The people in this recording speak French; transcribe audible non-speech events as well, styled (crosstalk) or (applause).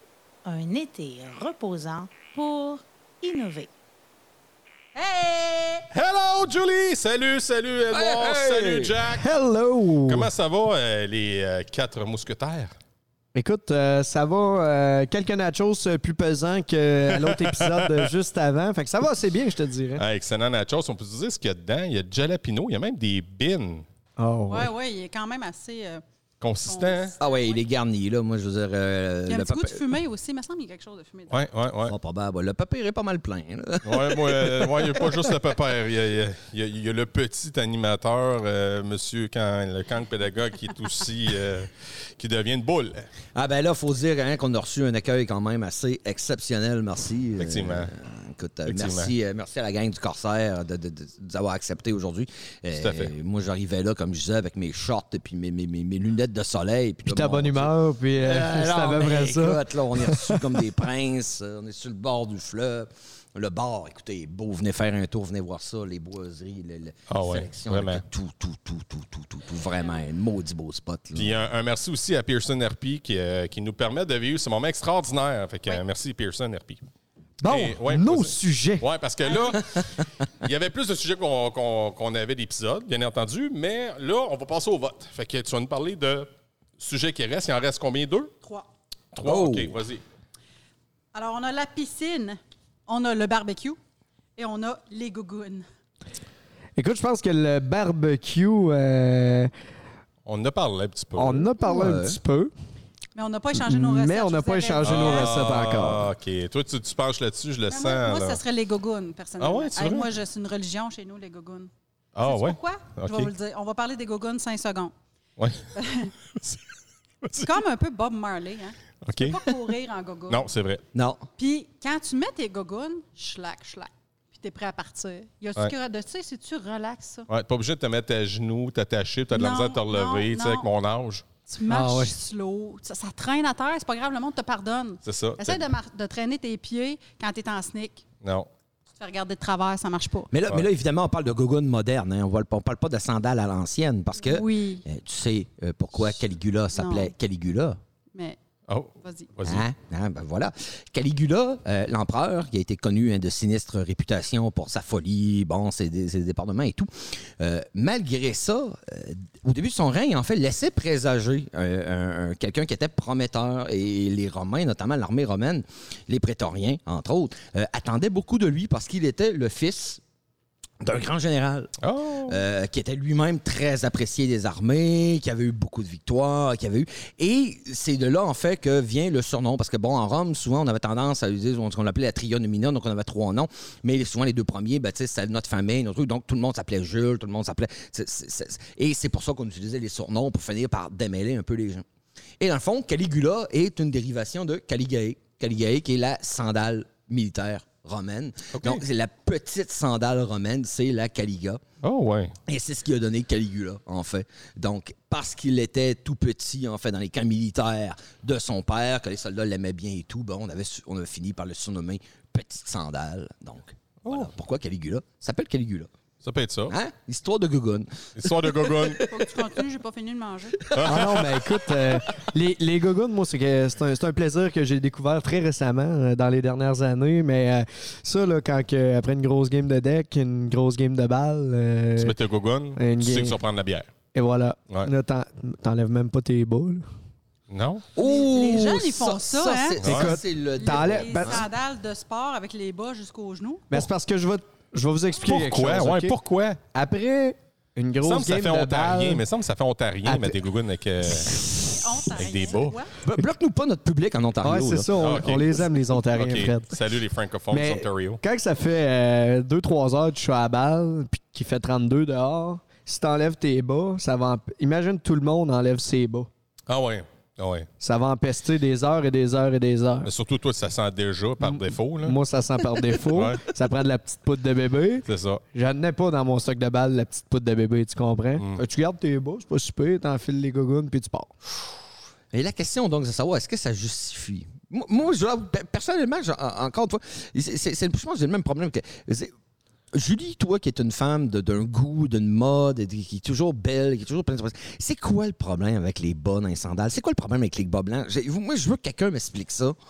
un été reposant pour innover. Hey! Hello, Julie! Salut, salut, Edouard! Hey, hey! Salut, Jack! Hello! Comment ça va, euh, les euh, quatre mousquetaires? Écoute, euh, ça va euh, quelques nachos euh, plus pesants que euh, l'autre épisode de juste avant. Fait que ça va assez bien, je te dirais. Ah, excellent nachos. On peut se dire ce qu'il y a dedans. Il y a du jalapeno, il y a même des bines Oh, ouais. Ouais, ouais, il est quand même assez. euh, consistants. hein? consistant. Ah ouais, il est garni, là. Moi, je veux dire. euh, Il y a un le petit goût de papier- fumée aussi. Il me semble qu'il y a quelque chose de fumé. dedans. Ouais, ouais, ouais. Pas probable. Le papier est pas mal plein. là. Ouais, moi, euh, ouais, il n'y a pas juste le pépère. Il y a- il y a, il y a- il y a le petit animateur, euh, monsieur Kang, le Kang pédagogue, qui est aussi. euh, qui devient une boule. Ah ben là, faut dire hein, qu'on a reçu un accueil quand même assez exceptionnel. Merci. Euh, Effectivement. écoute, euh, Effectivement. merci, euh, merci à la gang du Corsaire de, de- de- de nous avoir acceptés aujourd'hui. Euh, Tout à fait. Moi, j'arrivais là, comme je disais, avec mes shorts et puis mes, mes- mes- mes lunettes de soleil. Puis là, ta mon bonne Dieu. humeur, puis euh, Euh, (laughs) c'est à non, peu près mais ça. écoute, là, on est reçus comme des princes. euh, On est sur le bord du fleuve. Le bar, écoutez, est beau. Venez faire un tour, venez voir ça. Les boiseries, le- le- Ah ouais, la sélection. vraiment. Tout, tout, tout, tout, tout, tout, tout. Vraiment, un maudit beau spot. là. Puis euh, un, un merci aussi à Pearson RP qui, euh, qui nous permet de vivre ce moment extraordinaire. Fait que, euh, merci Pearson RP. Bon, Et- ouais, nos vas-y. sujets. Oui, parce que là, il y avait plus de sujets qu'on qu'on- qu'on avait d'épisodes, bien entendu, mais là, on va passer au vote. Fait que tu vas nous parler de sujets qui restent. Il en reste combien? Deux? Trois. Trois? Oh! OK, vas-y. Alors, on a la piscine, on a le barbecue et on a les gougounes. Écoute, je pense que le barbecue, euh, On en a parlé un petit peu. on en a parlé un Ouais. petit peu, Mais on n'a pas échangé nos recettes. mais on je n'a vous pas avais échangé dit. nos Ah, recettes encore. OK. Toi, tu, tu penches là-dessus, je le Mais sens. Ben, Moi, moi, là. ça serait les gougounes, personnellement. Ah ouais, c'est Hey, vrai? moi, je suis une religion chez nous, les gougounes. Ah, Sais-tu ouais? Pourquoi? Je OK. vais vous le dire. On va parler des gougounes cinq (laughs) secondes. Ouais. C'est comme un peu Bob Marley, hein? OK. Pas courir en gogoune. Non, c'est vrai. Non. Puis quand tu mets tes gogounes, schlac, schlac, puis t'es prêt à partir. Y a-tu Ouais. que- de- Tu sais, si tu relaxes ça, Ouais, t'es pas obligé de te mettre à genoux, t'attacher, puis t'as de la Non, misère de te relever, non, tu sais, avec non. mon âge. tu marches Ah ouais. slow, ça, ça traîne à terre, c'est pas grave, le monde te pardonne. C'est ça. Essaye de, mar- de traîner tes pieds quand t'es en sneak. Non. Tu te fais regarder de travers, ça marche pas. Mais là, mais là, évidemment, on parle de gogoon moderne. hein. On ne parle pas de sandales à l'ancienne parce que Oui. euh, tu sais euh, pourquoi Caligula s'appelait Non. Caligula. Mais Oh, vas-y. vas-y. Hein? Hein? Ben voilà. Caligula, euh, l'empereur, qui a été connu hein, de sinistre réputation pour sa folie, bon, ses, dé- ses départements et tout. euh, malgré ça, euh, au début de son règne, en fait, laissait présager euh, un- un- quelqu'un qui était prometteur. Et les Romains, notamment l'armée romaine, les prétoriens, entre autres, euh, attendaient beaucoup de lui parce qu'il était le fils d'un grand général. Oh! Euh, qui était lui-même très apprécié des armées, qui avait eu beaucoup de victoires, qui avait eu. Et c'est de là, en fait, que vient le surnom. Parce que, bon, en Rome, souvent, on avait tendance à utiliser ce qu'on appelait la trionomina, donc on avait trois noms. Mais souvent, les deux premiers, ben, tu sais, c'était notre famille, notre truc. Donc, tout le monde s'appelait Jules, tout le monde s'appelait. c'est- c'est- c'est- Et c'est pour ça qu'on utilisait les surnoms pour finir par démêler un peu les gens. Et dans le fond, Caligula est une dérivation de Caligae. Caligae, qui est la sandale militaire romaine. Donc, c'est la petite sandale romaine, c'est la Caliga. Oh, ouais. Et c'est ce qui a donné Caligula, en fait. Donc, parce qu'il était tout petit, en fait, dans les camps militaires de son père, que les soldats l'aimaient bien et tout, ben, on, avait, su- on a fini par le surnommer Petite Sandale. Donc, voilà. Oh. Pourquoi Caligula Ça s'appelle Caligula. Ça peut être Ah. ça. Hein? Histoire de Gugun. Histoire de gogoon. Faut que tu continues, j'ai pas fini de manger. Ah non, mais écoute, euh, les, les gogoons, moi, c'est que c'est un, c'est un plaisir que j'ai découvert très récemment euh, dans les dernières années. Mais euh, ça, là, quand que, après une grosse game de deck, une grosse game de balle, euh, tu mets tes gogoon, Une tu sais que game. tu vas prendre la bière. et voilà. Ouais. Là, t'en- t'enlèves même pas tes boules. Non? Oh, les jeunes, ils font ça, hein? c'est- ça, Écoute, c'est le t'as- T'enlèves- les ben- sandales de sport avec les bas jusqu'aux genoux. Mais c'est parce que je vais, je vais vous expliquer Pourquoi? quelque chose. ouais, ok? pourquoi? Après Il une me grosse semble que ça game fait de ontarien, balle... mais il me semble que ça fait ontarien, Ah, mais tes gogoons avec. euh, C'est honte à Avec des rien, bas. tu vois. Blo- Bloque-nous pas notre public en Ontario. Ouais, c'est là. ça, (laughs) Ah, on, ok. on les aime, les Ontariens, OK. Fred. Salut les francophones Mais d'Ontario. quand que ça fait 2-3 heures que je suis à la balle, puis qu'il fait 32 dehors, si t'enlèves tes bas, ça va... emp- Imagine tout le monde enlève ses bas. Ah ouais. Ah ouais. Ça va empester des heures et des heures et des heures. Mais surtout, toi, ça sent déjà par défaut. Là. Mm. Moi, ça sent (laughs) par défaut. Ouais. Ça prend de la petite poudre de bébé. C'est ça. J'en ai pas dans mon stock de balles la petite poudre de bébé, tu comprends? Hmm. Euh, Tu gardes tes bas, c'est pas super, t'enfiles les gogoons, puis tu pars. Et la question, donc, c'est de savoir, est-ce que ça justifie? Moi, moi, je dois- pe- personnellement, je- en- encore une fois, c'est- c'est- c'est- je pense que j'ai le même problème que... c'est- Julie, toi qui es une femme de- d'un goût, d'une mode, et qui est toujours belle, qui est toujours pleine de c'est quoi le problème avec les bas dans les sandales? C'est quoi le problème avec les bas blancs? J'ai- vous- Moi, je veux que quelqu'un m'explique ça.